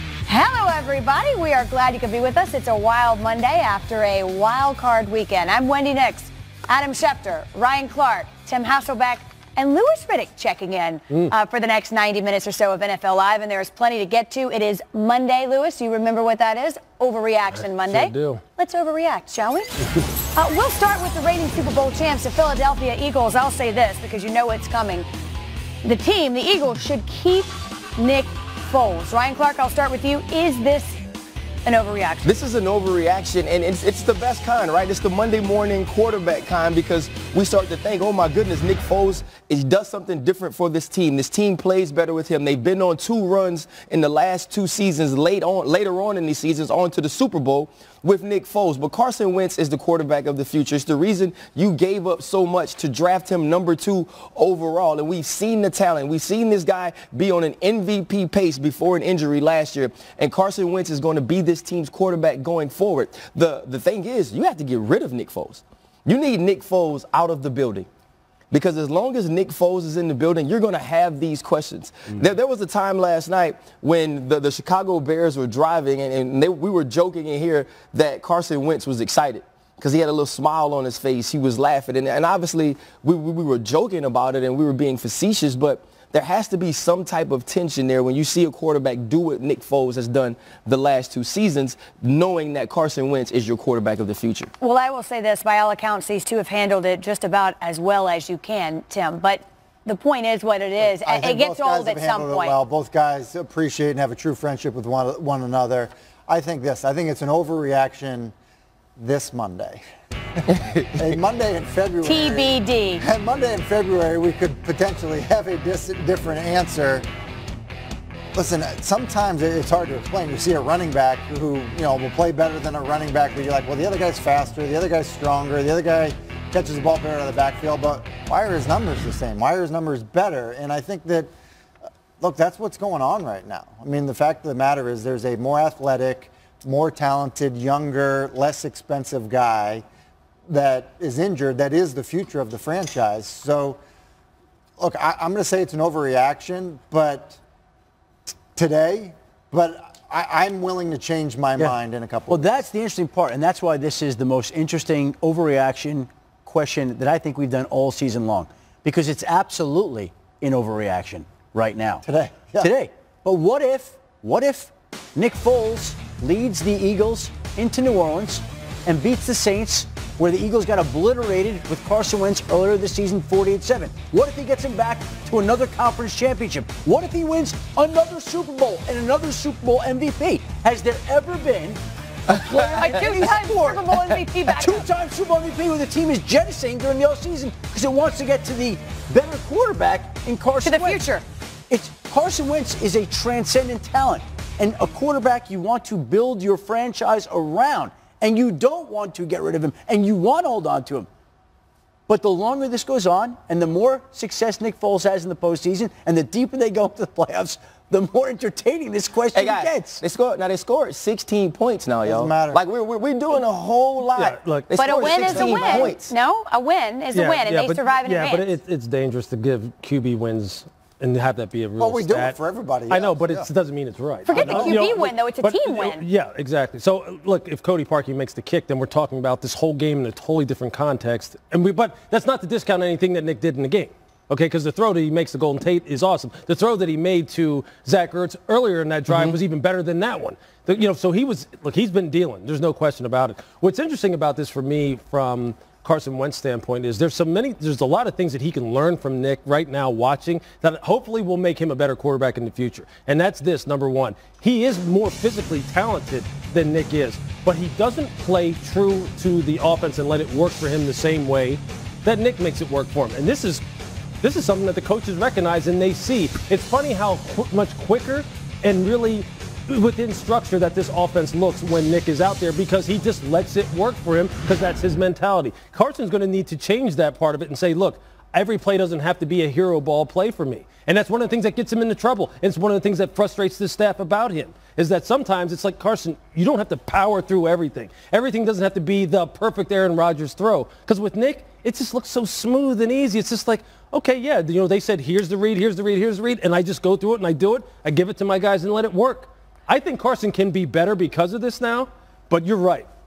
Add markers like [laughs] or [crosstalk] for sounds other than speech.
Hello, everybody. We are glad you could be with us. It's a wild Monday after a wild card weekend. I'm Wendy Nix. Adam Schefter, Ryan Clark, Tim Hasselbeck, and Louis Riddick checking in mm. uh, for the next 90 minutes or so of NFL Live, and there is plenty to get to. It is Monday, Louis. You remember what that is? Overreaction Monday. Sure do. Let's overreact, shall we? [laughs] uh, we'll start with the reigning Super Bowl champs, the Philadelphia Eagles. I'll say this because you know it's coming. The team, the Eagles, should keep Nick Foles. Ryan Clark, I'll start with you. Is this an overreaction. This is an overreaction, and it's, it's the best kind, right? It's the Monday morning quarterback kind because we start to think, oh my goodness, Nick Foles he does something different for this team. This team plays better with him. They've been on two runs in the last two seasons, late on, later on in these seasons, on to the Super Bowl with Nick Foles. But Carson Wentz is the quarterback of the future. It's the reason you gave up so much to draft him number two overall. And we've seen the talent. We've seen this guy be on an MVP pace before an injury last year. And Carson Wentz is going to be this team's quarterback going forward. The, the thing is, you have to get rid of Nick Foles. You need Nick Foles out of the building. Because as long as Nick Foles is in the building, you're going to have these questions. Mm-hmm. There, there, was a time last night when the, the Chicago Bears were driving, and, and they, we were joking in here that Carson Wentz was excited because he had a little smile on his face. He was laughing. And, and obviously, we, we, we were joking about it and we were being facetious, but – there has to be some type of tension there when you see a quarterback do what Nick Foles has done the last two seasons, knowing that Carson Wentz is your quarterback of the future. Well, I will say this. By all accounts, these two have handled it just about as well as you can, Tim. But the point is what it is. It gets old at some point. Well, both guys appreciate and have a true friendship with one, one another. I think this. I think it's an overreaction this Monday. [laughs] a Monday in February. TBD. And Monday in February, we could potentially have a dis- different answer. Listen, sometimes it's hard to explain. You see a running back who, you know, will play better than a running back, but you're like, well, the other guy's faster, the other guy's stronger, the other guy catches the ball better out of the backfield, but why are his numbers the same? Why are his numbers better? And I think that, uh, look, that's what's going on right now. I mean, the fact of the matter is there's a more athletic, more talented, younger, less expensive guy that is injured that is the future of the franchise. So, look, I, am going to say it's an overreaction, but today, but I, am willing to change my yeah. mind in a couple. Well, that's the interesting part, and that's why this is the most interesting overreaction question that I think we've done all season long, because it's absolutely an overreaction right now. Today. Yeah. Today. But what if, what if Nick Foles leads the Eagles into New Orleans and beats the Saints where the Eagles got obliterated with Carson Wentz earlier this season 48-7? What if he gets him back to another conference championship? What if he wins another Super Bowl and another Super Bowl MVP? Has there ever been a [laughs] two-time Super Bowl MVP back two-time Super Bowl MVP where the team is jettisoning during the offseason because it wants to get to the better quarterback in Carson Wentz. To the Wentz. future. It's Carson Wentz is a transcendent talent and a quarterback you want to build your franchise around and you don't want to get rid of him and you want to hold on to him. But the longer this goes on and the more success Nick Foles has in the postseason and the deeper they go into the playoffs, the more entertaining this question hey guys, gets. They scored now. They scored 16 points now, yo. Matter. Like we're, we're, we're doing a whole lot. Yeah, look, but a win is a win. Points. No, a win is yeah, a win, and yeah, they but, survive in yeah, advance. Yeah, but it, it's dangerous to give QB wins and have that be a real Well, we stat. do it for everybody. I know, but yeah. it doesn't mean it's right. Forget the QB you know, win, though. It's a but, team win. Yeah, exactly. So, look, if Cody Parkey makes the kick, then we're talking about this whole game in a totally different context. And we, But that's not to discount anything that Nick did in the game. Okay, because the throw that he makes to Golden Tate is awesome. The throw that he made to Zach Ertz earlier in that drive mm-hmm. was even better than that one. The, you know, so he was look, he's been dealing. There's no question about it. What's interesting about this for me from Carson Wentz standpoint is there's so many, there's a lot of things that he can learn from Nick right now watching that hopefully will make him a better quarterback in the future. And that's this, number one. He is more physically talented than Nick is, but he doesn't play true to the offense and let it work for him the same way that Nick makes it work for him. And this is this is something that the coaches recognize and they see. It's funny how qu- much quicker and really within structure that this offense looks when Nick is out there because he just lets it work for him because that's his mentality. Carson's going to need to change that part of it and say, look, every play doesn't have to be a hero ball play for me. And that's one of the things that gets him into trouble. It's one of the things that frustrates the staff about him is that sometimes it's like, Carson, you don't have to power through everything. Everything doesn't have to be the perfect Aaron Rodgers throw. Because with Nick, it just looks so smooth and easy. It's just like, okay, yeah, you know, they said, here's the read, here's the read, here's the read, and I just go through it and I do it. I give it to my guys and let it work. I think Carson can be better because of this now, but you're right.